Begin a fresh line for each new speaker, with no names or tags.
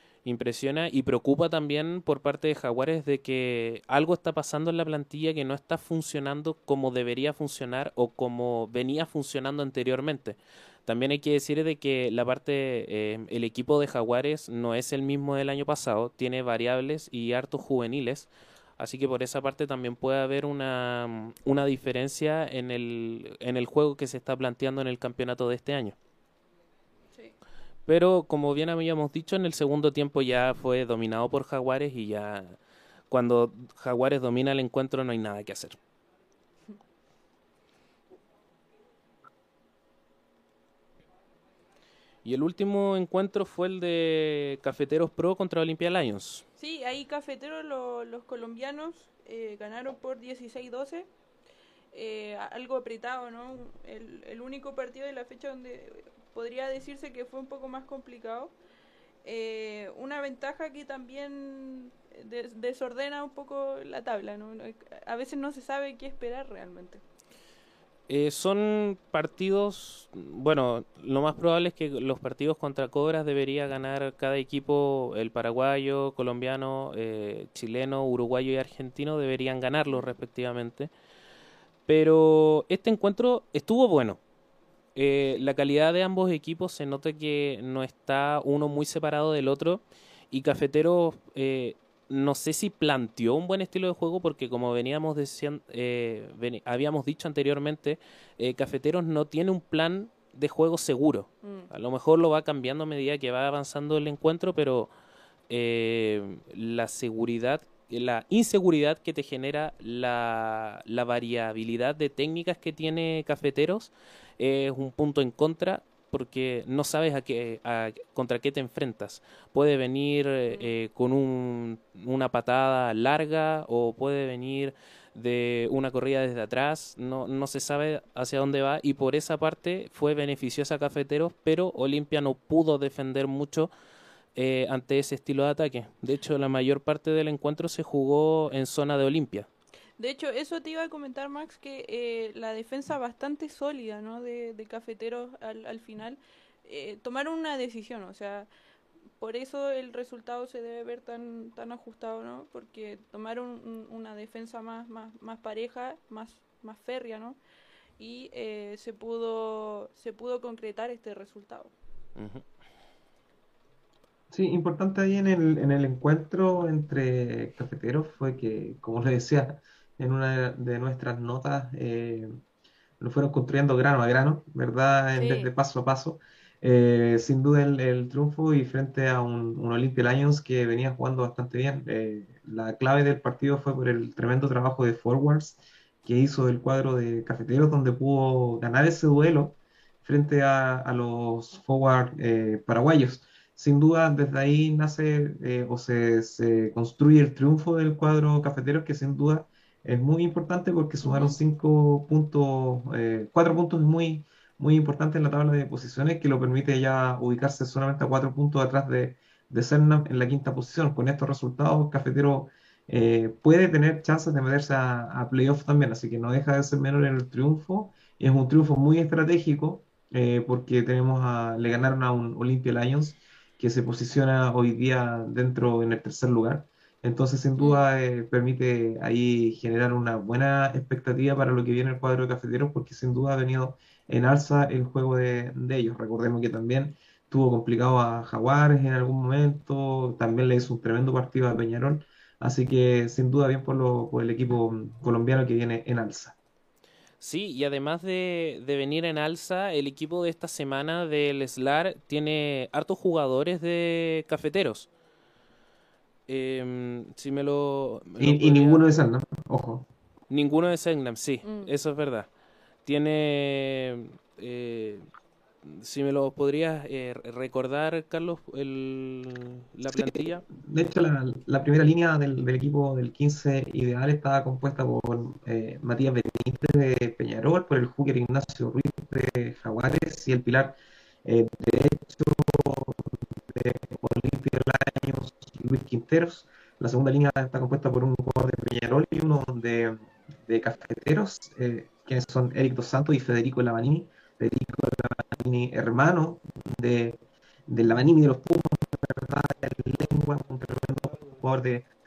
Impresiona y preocupa también por parte de Jaguares de que algo está pasando en la plantilla que no está funcionando como debería funcionar o como venía funcionando anteriormente. También hay que decir de que la parte, eh, el equipo de Jaguares no es el mismo del año pasado, tiene variables y hartos juveniles, así que por esa parte también puede haber una, una diferencia en el, en el juego que se está planteando en el campeonato de este año. Pero como bien habíamos dicho, en el segundo tiempo ya fue dominado por Jaguares y ya cuando Jaguares domina el encuentro no hay nada que hacer. Y el último encuentro fue el de Cafeteros Pro contra Olimpia Lions.
Sí, ahí Cafeteros, los colombianos, eh, ganaron por 16-12. Eh, algo apretado, ¿no? El, único partido de la fecha donde podría decirse que fue un poco más complicado. Eh, una ventaja que también desordena un poco la tabla, ¿no? A veces no se sabe qué esperar realmente.
Eh, son partidos, bueno, lo más probable es que los partidos contra Cobras debería ganar cada equipo, el paraguayo, colombiano, eh, chileno, uruguayo y argentino deberían ganarlos respectivamente. Pero este encuentro estuvo bueno. Eh, la calidad de ambos equipos se nota que no está uno muy separado del otro Y Cafeteros eh, no sé si planteó un buen estilo de juego porque como veníamos eh, habíamos dicho anteriormente, eh, Cafeteros no tiene un plan de juego seguro. Mm. A lo mejor lo va cambiando a medida que va avanzando el encuentro, pero eh, la seguridad, la inseguridad que te genera la, variabilidad de técnicas que tiene Cafeteros es un punto en contra porque no sabes a qué, contra qué te enfrentas. Puede venir eh, con un, una patada larga o puede venir de una corrida desde atrás, no, no se sabe hacia dónde va y por esa parte fue beneficiosa a Cafeteros, pero Olimpia no pudo defender mucho eh, ante ese estilo de ataque. De hecho, la mayor parte del encuentro se jugó en zona de Olimpia.
De hecho, eso te iba a comentar, Max, que eh, la defensa bastante sólida, ¿no? De, Cafeteros al, al final. Eh, tomaron una decisión, o sea, por eso el resultado se debe ver tan tan ajustado, ¿no? Porque tomaron una defensa más, más, más pareja, más, más férrea, ¿no? Y eh, se pudo se pudo concretar este resultado.
Sí, importante ahí en el, en el encuentro entre cafeteros fue que, como les decía, en una de nuestras notas, eh, lo fueron construyendo grano a grano, ¿verdad? En vez de paso a paso. Eh, sin duda el, triunfo y frente a un, un, Olympia Lions que venía jugando bastante bien. Eh, la clave del partido fue por el tremendo trabajo de forwards que hizo el cuadro de Cafeteros, donde pudo ganar ese duelo frente a, a los forward paraguayos. Sin duda, desde ahí nace o se, se, construye el triunfo del cuadro Cafeteros, que sin duda es muy importante porque sumaron cinco puntos, eh, cuatro puntos muy, muy importantes en la tabla de posiciones que lo permite ya ubicarse solamente a cuatro puntos atrás de, de en la quinta posición. Con estos resultados, Cafetero eh, puede tener chances de meterse a, playoff también, así que no deja de ser menor en el triunfo. Es un triunfo muy estratégico eh, porque tenemos a, le ganaron a un Olympia Lions que se posiciona hoy día dentro en el tercer lugar. Entonces, sin duda, eh, permite ahí generar una buena expectativa para lo que viene el cuadro de cafeteros, porque sin duda ha venido en alza el juego de, ellos. Recordemos que también tuvo complicado a Jaguares en algún momento, también le hizo un tremendo partido a Peñarol, así que sin duda bien por, lo, por el equipo colombiano que viene en alza.
Sí, y además de, de, venir en alza, el equipo de esta semana del SLAR tiene hartos jugadores de cafeteros. Eh, si me lo.
y, ninguno de Selnam, ojo.
Ninguno de Selnam, sí, mm. eso es verdad. Tiene. Eh, si me lo podrías eh, recordar, Carlos, el, la plantilla.
De hecho, la, primera línea del, equipo del 15 ideal estaba compuesta por eh, Matías Benítez de Peñarol, por el Hooker Ignacio Ruiz de Jaguares y el pilar eh, derecho de Olimpia Años Luis Quinteros. La segunda línea está compuesta por un jugador de Peñarol y uno de, de Cafeteros, eh, quienes son Eric Dos Santos y Federico Lavanini. Federico Lavanini, hermano de, de Lavanini de los Pumas, ¿verdad? lengua, un tremendo jugador de,